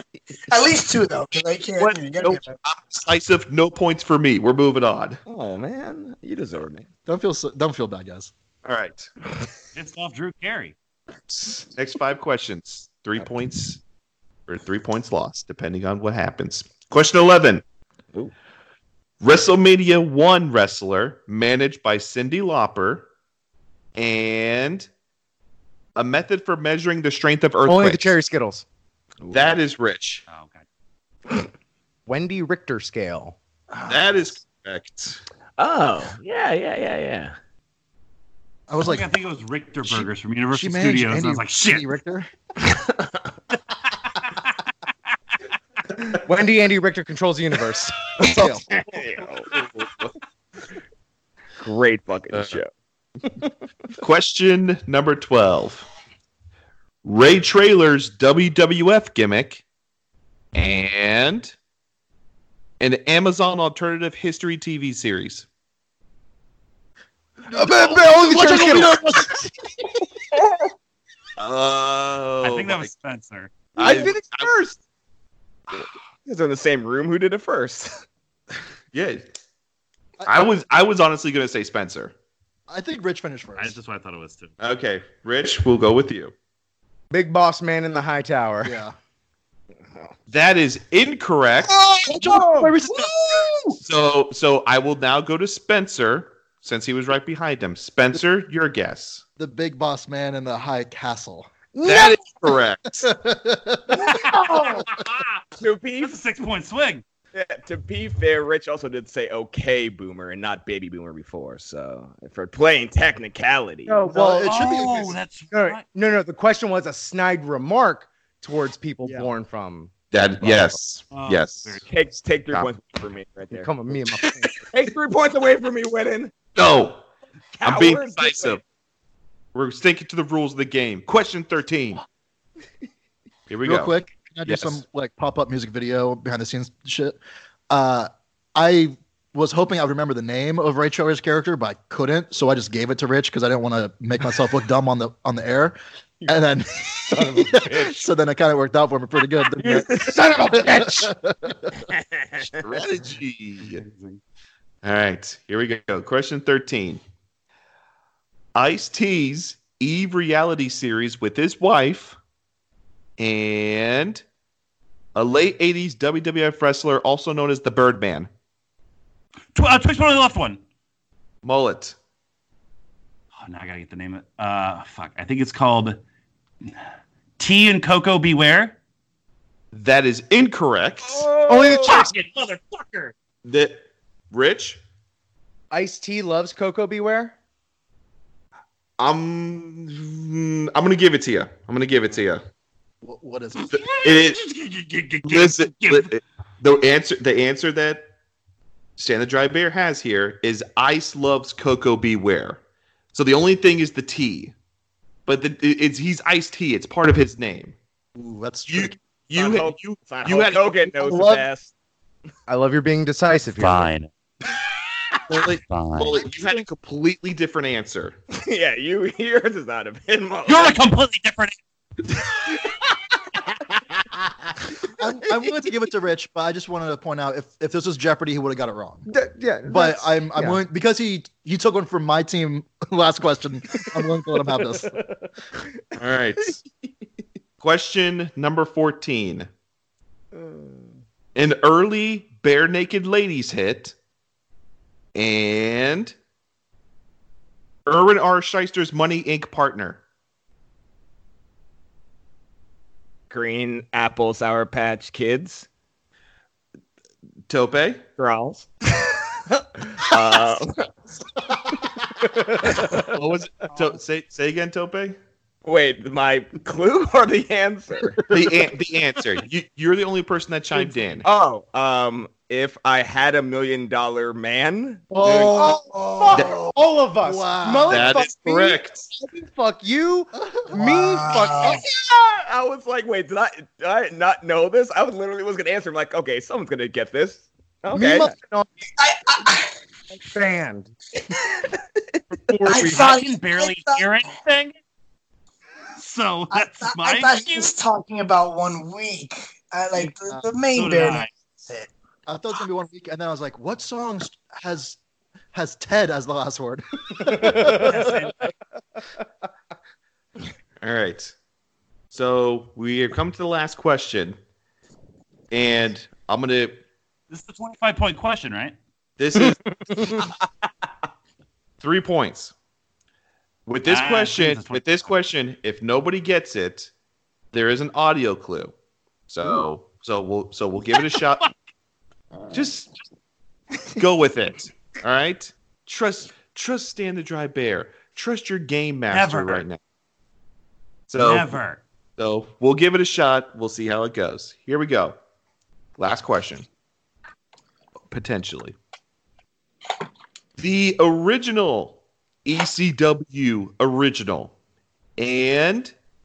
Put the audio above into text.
at least two though. 'cause I can't. What? you gotta Nope. get that. Decisive, no points for me. We're moving on. Oh man, you deserve me. Don't feel so, don't feel bad, guys. All right. It's off Drew Carey. Next five questions. Three points or three points lost, depending on what happens. Question 11. Ooh. WrestleMania 1 wrestler managed by Cindy Lauper and a method for measuring the strength of earthquakes. Only the cherry skittles. That is rich. Oh god. Wendy Richter scale. That is Ah. correct. Oh yeah, yeah, yeah, yeah. I was like, I think it was Richter She- Burgers from she Universal managed Studios. and I Andy, was like, shit. Andy Richter. Wendy Andy Richter controls the universe. Great fucking Uh, show. Question number 12. Ray Trailer's WWF gimmick and an Amazon alternative history TV series. Only the cherry skittles. Oh, I think that my- was Spencer. I finished first. You guys are in the same room. Who did it first? yeah. I was I was honestly going to say Spencer. I think Rich finished I, first. that's what I thought it was too. Okay, Rich, we'll go with you. Big boss man in the high tower. Yeah. That is incorrect. So so I will now go to Spencer since he was right behind him. Spencer, your guess. The big boss man in the high castle. That is correct. to be That's a six point swing. to be fair, Rich also did say "okay, boomer" and not "baby boomer" before. So for playing technicality, No, well, well, it should be- oh, that's no, right. no, no. The question was a snide remark towards people born from. That yes, Oh, yes. very take take three Yeah. points for me right there. Come with me and my. Take three points away from me, Wedding. No, I'm being Coward. decisive. We're sticking to the rules of the game. Question thirteen. Here we Real go. quick, can I do Yes. some like pop up music video behind the scenes shit? Uh, I was hoping I would remember the name of Ray Trailer's character, but I couldn't, so I just gave it to Rich because I didn't want to make myself look dumb on the on the air. And then, so then it kind of worked out for me pretty good. didn't it? Son of a bitch! Strategy. All right, here we go. Question thirteen. Ice T's Eve reality series with his wife, and a late '80s WWF wrestler also known as the Birdman, Tw- uh, Twitch one on the left one. Mullet. Oh, now I gotta get the name of it. Uh, fuck. I think it's called Tea and Cocoa Beware. That is incorrect. Only the Fuck it, motherfucker. That Rich, Ice T loves Coco Beware. I'm mm, I'm gonna give it to you. I'm gonna give it to you. What, what is it? Th- It, listen, li- the answer the answer that Stand the Dry Bear has here is Ice loves Cocoa Beware. So the only thing is the tea, but the, it- it's he's Ice Tea. It's part of his name. Ooh, that's You tricky. you had- Hulk- you Fine, You Hulk had- Hogan knows I love- the best. I love your being decisive here. Fine. Bullet, Fine. Bullet, you had a completely different answer. yeah, you yours is not a been Mullet. You're a completely different. I'm, I'm willing to give it to Rich, but I just wanted to point out if, if this was Jeopardy, he would have got it wrong. D- yeah, But that's- I'm I'm yeah. willing because he he took one from my team last question. I'm willing to let him have this. All right. Question number 14. Uh, An early bare naked ladies hit and Erwin R. Scheister's Money Inc. partner. Green apple sour patch kids. Tope? Girls. uh, What was it? To- say, say again, Tope? wait, my clue or the answer? The, an- the answer. You, you're the only person that chimed in. Oh, um, if I had a million dollar man, Oh, That- fuck all of us. Wow. Mullet, That fuck is me, correct. Fuck you. Me. Wow. Fuck. I was like, wait, did I, did I not know this? oh, I was literally was gonna answer. I'm like, okay, someone's gonna get this. Okay, Me must have I, I, been banned. I We thought can he barely I thought- hear anything. So I, that's I, my I thought he excuse. was talking about one week. I like the, the main So did bear. I. That's it. I thought it was gonna be one week, and then I was like, what songs has has Ted as the last word? All right. So we have come to the last question. And I'm going to This is the 25 point question, right? This is three points. With this Ah, question, Jesus, with this question, if nobody gets it, there is an audio clue. So, so we'll so we'll give it a shot. Just, just go with it. All right. Trust trust stand the dry bear. Trust your game master Never. right now. So Never. so we'll give it a shot. We'll see how it goes. Here we go. Last question. Potentially. The original ECW original and